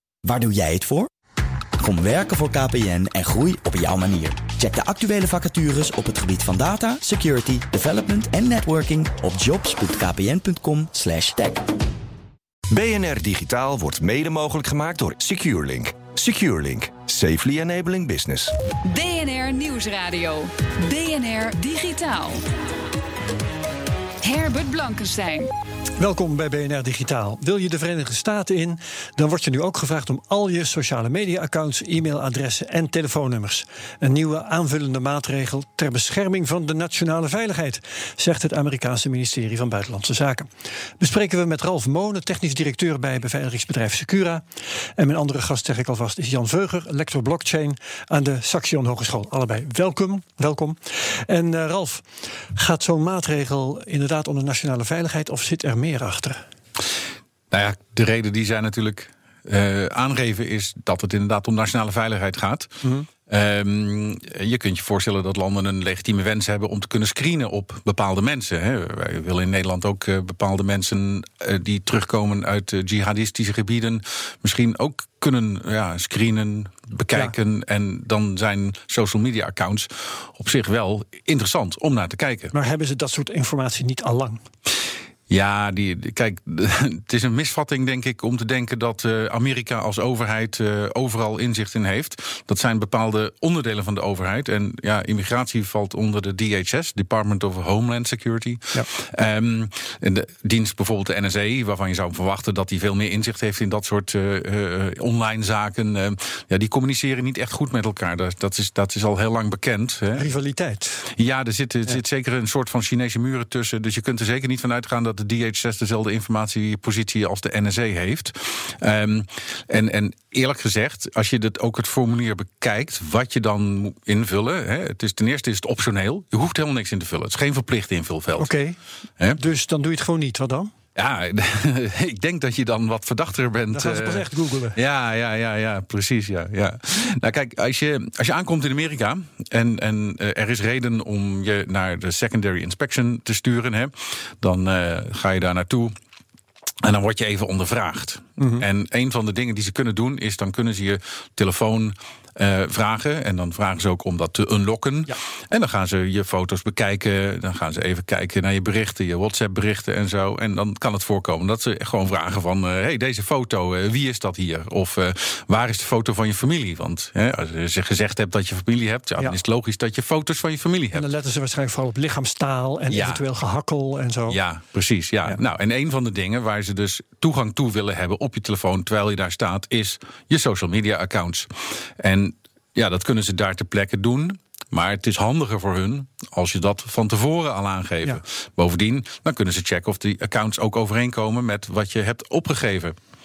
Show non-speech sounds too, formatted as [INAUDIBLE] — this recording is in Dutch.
Waar doe jij het voor? Kom werken voor KPN en groei op jouw manier. Check de actuele vacatures op het gebied van data, security, development en networking op jobs.kpn.com/tech. BNR Digitaal wordt mede mogelijk gemaakt door SecureLink. SecureLink. Safely enabling business. BNR Nieuwsradio. BNR Digitaal. Herbert Blankenstein. Welkom bij BNR Digitaal. Wil je de Verenigde Staten in? Dan wordt je nu ook gevraagd om al je sociale media-accounts, e-mailadressen en telefoonnummers. Een nieuwe aanvullende maatregel ter bescherming van de nationale veiligheid, zegt het Amerikaanse ministerie van Buitenlandse Zaken. Bespreken we met Ralf Monen, technisch directeur bij beveiligingsbedrijf Secura. En mijn andere gast, zeg ik alvast, is Jan Veuger, lector blockchain aan de Saxion Hogeschool. Allebei welkom. welkom. En uh, Ralf, gaat zo'n maatregel inderdaad om de nationale veiligheid of zit er meer achter? Nou ja, de reden die zij natuurlijk uh, aangeven is dat het inderdaad om nationale veiligheid gaat. Mm -hmm. Um, je kunt je voorstellen dat landen een legitieme wens hebben om te kunnen screenen op bepaalde mensen. Hè. Wij willen in Nederland ook uh, bepaalde mensen uh, die terugkomen uit jihadistische gebieden misschien ook kunnen ja, screenen, bekijken. Ja. En dan zijn social media accounts op zich wel interessant om naar te kijken. Maar hebben ze dat soort informatie niet al lang? Ja, die, kijk, [LAUGHS] het is een misvatting, denk ik, om te denken dat uh, Amerika als overheid uh, overal inzicht in heeft. Dat zijn bepaalde onderdelen van de overheid. En ja, immigratie valt onder de DHS, Department of Homeland Security. Ja. Um, en de dienst bijvoorbeeld de NSA, waarvan je zou verwachten dat die veel meer inzicht heeft in dat soort uh, online zaken. ja, die communiceren niet echt goed met elkaar. Dat, dat, is, dat is al heel lang bekend. Hè. Rivaliteit. Ja, er zit, er ja. zit zeker een soort van Chinese muren tussen. Dus je kunt er zeker niet van uitgaan dat de DHS dezelfde informatiepositie als de NSA heeft. Um, en, en eerlijk gezegd, als je dit ook het formulier bekijkt, wat je dan moet invullen. Hè, het is, ten eerste is het optioneel. Je hoeft helemaal niks in te vullen. Het is geen verplicht invulveld. Oké. Okay. Dus dan doe je het gewoon niet. Wat dan? Ja, [LAUGHS] ik denk dat je dan wat verdachter bent. Dan gaan ze pas echt googelen. Ja, ja, ja, ja precies. Ja, ja. Nou, kijk, als je, als je aankomt in Amerika en, en uh, er is reden om je naar de secondary inspection te sturen, hè, dan uh, ga je daar naartoe. En dan word je even ondervraagd. Mm -hmm. En een van de dingen die ze kunnen doen is, dan kunnen ze je telefoon uh, vragen. En dan vragen ze ook om dat te unlocken. Ja. En dan gaan ze je foto's bekijken. Dan gaan ze even kijken naar je berichten, je WhatsApp-berichten en zo. En dan kan het voorkomen dat ze gewoon vragen van... Uh, hey, deze foto, uh, wie is dat hier? Of waar is de foto van je familie? Want als je gezegd hebt dat je familie hebt... Ja, dan is het logisch dat je foto's van je familie hebt. En dan letten ze waarschijnlijk vooral op lichaamstaal... en eventueel gehakkel en zo. Ja, precies. Ja. Nou, en een van de dingen waar ze dus toegang toe willen hebben... op je telefoon terwijl je daar staat... is je social media accounts. En ja, dat kunnen ze daar ter plekke doen. Maar het is handiger voor hun als je dat van tevoren al aangeeft. Ja. Bovendien, dan kunnen ze checken of die accounts ook overeenkomen met wat je hebt opgegeven.